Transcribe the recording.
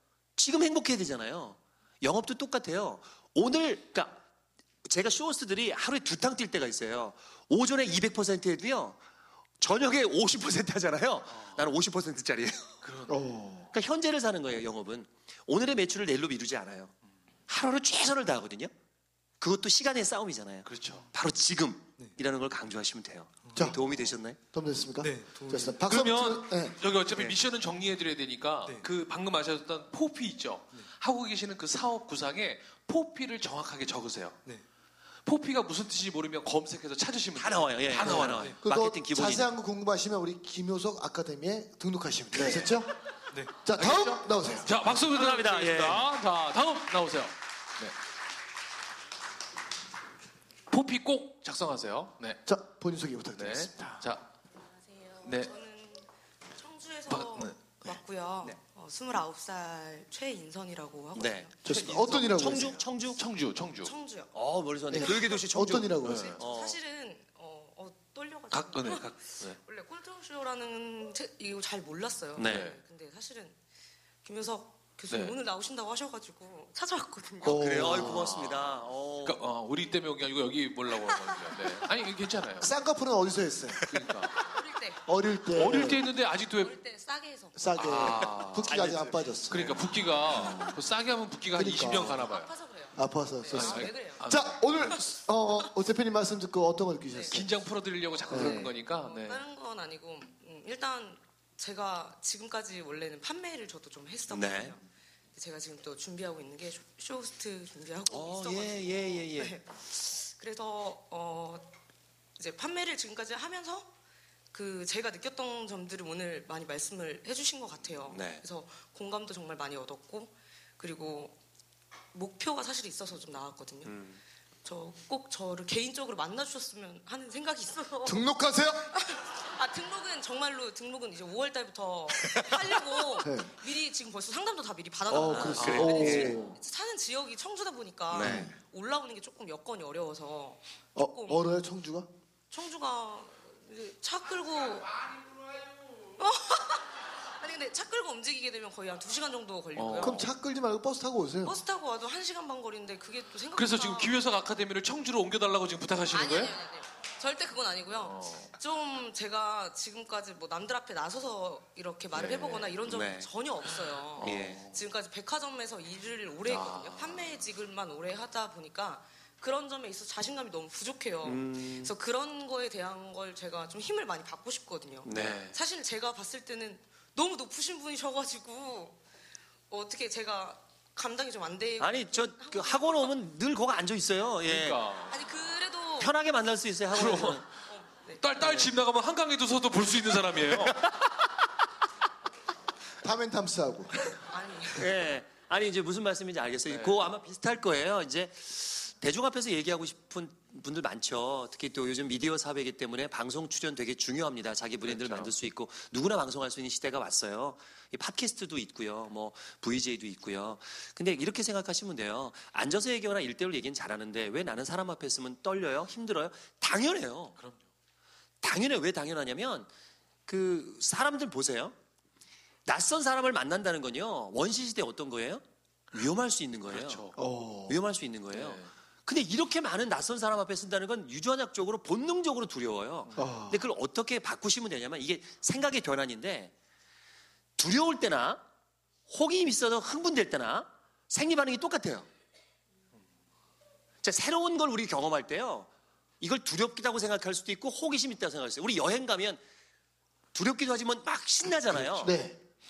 지금 행복해야 되잖아요. 영업도 똑같아요. 오늘, 그러니까 제가 쇼호스트들이 하루에 두 탕 뛸 때가 있어요. 오전에 200% 해도요. 저녁에 50% 하잖아요. 나는 50%짜리예요. 어. 그러니까 현재를 사는 거예요, 영업은. 오늘의 매출을 내일로 미루지 않아요. 하루하루 최선을 다하거든요. 그것도 시간의 싸움이잖아요. 그렇죠. 바로 지금이라는 걸 강조하시면 돼요. 자. 도움이 되셨나요? 좀 됐습니까? 네, 도움이 됐습니다. 박수 그러면 네. 여기 어차피 미션은 정리해드려야 되니까 네. 그 방금 하셨던 포피 있죠. 하고 계시는 그 사업 구상에 포피를 정확하게 적으세요. 네. 포피가 무슨 뜻인지 모르면 검색해서 찾으시면 다 돼요. 나와요. 예, 다다 나와요. 나와요. 그거 마케팅 기본이. 자세한 거 궁금하시면 우리 김효석 아카데미에 등록하시면 돼요. 아셨죠? 네. 자, 다음 나오세요. 자, 박수 감사합니다. 예. 자, 다음 나오세요. 네. 포피 꼭 작성하세요. 네. 자, 본인 소개 네. 부탁드리겠습니다. 자, 안녕하세요. 네. 저는 청주에서 바- 네. 왔고요. 네. 어, 29살 최인선이라고 하거든요. 네. 좋습니다. 어떤 일하고 청주, 계세요? 청주. 청주, 청주. 청주요. 어, 머리서 네. 네. 교육의 도시 청주. 어떤 일하고 네. 계세요? 어. 사실은 어, 어, 떨려가지고 각, 어, 네, 각, 네. 원래 꼴통쇼라는 책 이거 잘 몰랐어요. 네. 근데 사실은 김효석 교수님 네. 오늘 나오신다고 하셔가지고 찾아왔거든요. 어. 그래요. 어이, 고맙습니다. 어. 그러니까 어, 우리 때문에 온게 아니고 여기 보려고 한 건데. 네. 아니 괜찮아요. 쌍꺼풀은 어디서 했어요? 그러니까 어릴 때 어릴 때. 어릴 때 했는데 아직도 왜? 어릴 때 싸게 해서 싸게. 아. 붓기가 아직 안 빠졌어. 그러니까 붓기가 그 싸게 하면 붓기가 한 그러니까. 20년 가나 봐요. 아파서 그래요. 아파서 아, 썼어요. 왜 그래요? 아, 자, 오늘 어, 오 대표님 말씀 듣고 어떤 걸 느끼셨어요? 긴장 풀어드리려고 자꾸 네. 그러는 거니까. 어, 네. 다른 건 아니고 음, 일단 제가 지금까지 원래는 판매를 저도 좀 했었거든요. 네. 제가 지금 또 준비하고 있는 게 쇼- 쇼호스트 준비하고 어, 있어가지고 예, 예, 예, 예. 네. 그래서 어, 이제 판매를 지금까지 하면서 그 제가 느꼈던 점들을 오늘 많이 말씀을 해주신 것 같아요. 네. 그래서 공감도 정말 많이 얻었고 그리고 목표가 사실 있어서 좀 나왔거든요. 음. 저꼭 저를 개인적으로 만나주셨으면 하는 생각이 있어서 등록하세요? 아 등록은 정말로 등록은 이제 5월 달부터 하려고 네. 미리 지금 벌써 상담도 다 미리 어, 받아놨어요. 그랬어요. 근데 오. 지금 사는 지역이 청주다 보니까 네. 올라오는 게 조금 여건이 어려워서 어, 조금 얼어요, 청주가? 청주가 이제 차 끌고 아니 근데 차 끌고 움직이게 되면 거의 한 2시간 정도 걸리고요. 그럼 차 끌지 말고 버스 타고 오세요. 버스 타고 와도 1시간 반 거리인데 그게 또 생각보다 그래서 지금 김효석 아카데미를 청주로 옮겨달라고 지금 부탁하시는 아니, 거예요? 아니, 아니, 아니. 절대 그건 아니고요. 좀 제가 지금까지 뭐 남들 앞에 나서서 이렇게 말을 해보거나 이런 적은 네. 전혀 없어요. 예. 지금까지 백화점에서 일을 오래 했거든요. 판매직을만 오래 하다 보니까 그런 점에 있어서 자신감이 너무 부족해요. 그래서 그런 거에 대한 걸 제가 좀 힘을 많이 받고 싶거든요. 네. 사실 제가 봤을 때는 너무 높으신 분이셔가지고 어떻게 제가 감당이 좀 안 되고 아니 저 그 학원 오면 늘 거기 앉아 있어요. 예. 그러니까 아니 그래도 편하게 만날 수 있어요. 학원 오면. 딸딸 집 나가면 한강에도 서도 볼 수 있는 사람이에요. 타멘탐스하고. 아니 예. 아니 이제 무슨 말씀인지 알겠어요. 그거 아마 비슷할 거예요. 이제 대중 앞에서 얘기하고 싶은 분들 많죠. 특히 또 요즘 미디어 사회이기 때문에 방송 출연 되게 중요합니다. 자기 브랜드를 만들 수 있고 누구나 방송할 수 있는 시대가 왔어요. 이 팟캐스트도 있고요. 뭐 VJ도 있고요. 근데 이렇게 생각하시면 돼요. 앉아서 얘기하거나 일대일 얘기는 잘하는데 왜 나는 사람 앞에 있으면 떨려요? 힘들어요? 당연해요. 그럼요. 당연해. 왜 당연하냐면 그 사람들 보세요. 낯선 사람을 만난다는 건요. 원시 시대 어떤 거예요? 위험할 수 있는 거예요. 그렇죠. 어. 위험할 수 있는 거예요. 네. 근데 이렇게 많은 낯선 사람 앞에 쓴다는 건 유전학적으로 본능적으로 두려워요. 아. 근데 그걸 어떻게 바꾸시면 되냐면 이게 생각의 변환인데 두려울 때나 호기심 있어서 흥분될 때나 생리 반응이 똑같아요. 자, 새로운 걸 우리 경험할 때요. 이걸 두렵다고 생각할 수도 있고 호기심 있다고 생각할 수 있어요. 우리 여행 가면 두렵기도 하지만 막 신나잖아요. 네.